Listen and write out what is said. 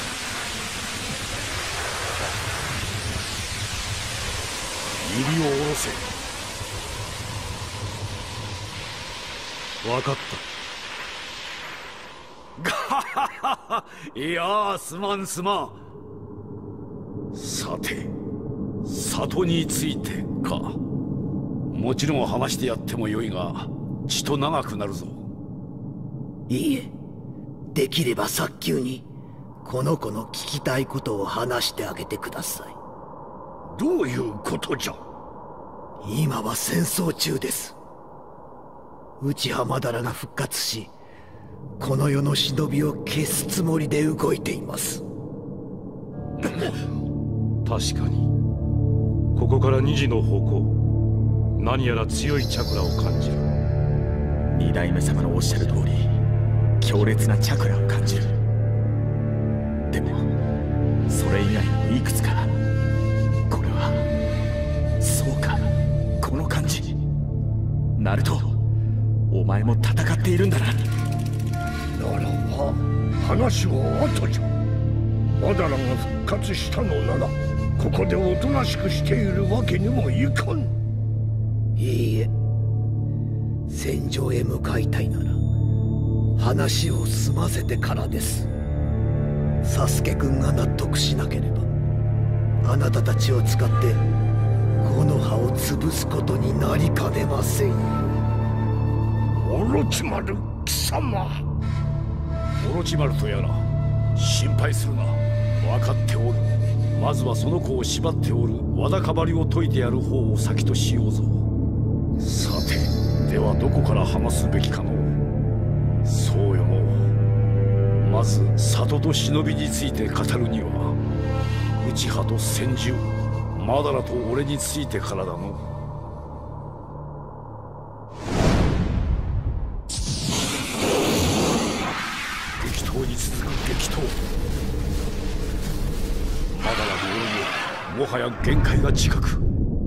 指を下ろせ。分かった。ガハハハいやすまんすまん。さて。里についてか。もちろん話してやってもよいが血と長くなるぞ。いいえ。できれば早急にこの子の聞きたいことを話してあげてください。どういうことじゃ？今は戦争中です。内浜だらが復活しこの世の忍びを消すつもりで動いています。確かにここから2時の方向。何やら強いチャクラを感じる。二代目様のおっしゃる通り強烈なチャクラを感じる。でもそれ以外にもいくつかこれはそうかこの感じ。ナルトお前も戦っているんだな。ならば話は後じゃ。マダラが復活したのならここでおとなしくしているわけにもいかん。いいえ。戦場へ向かいたいなら話を済ませてからです。サスケくんが納得しなければあなたたちを使ってこの葉を潰すことになりかねませんオロチマル貴様。オロチマルとやら心配するな。分かっておるまずはその子を縛っておるわだかまりを解いてやる方を先としようぞ。さてではどこから話すべきかのそうよのまず里と忍びについて語るには内派と千住マダラと俺についてからだの。激闘に続く激闘。はや限界が近く。互いに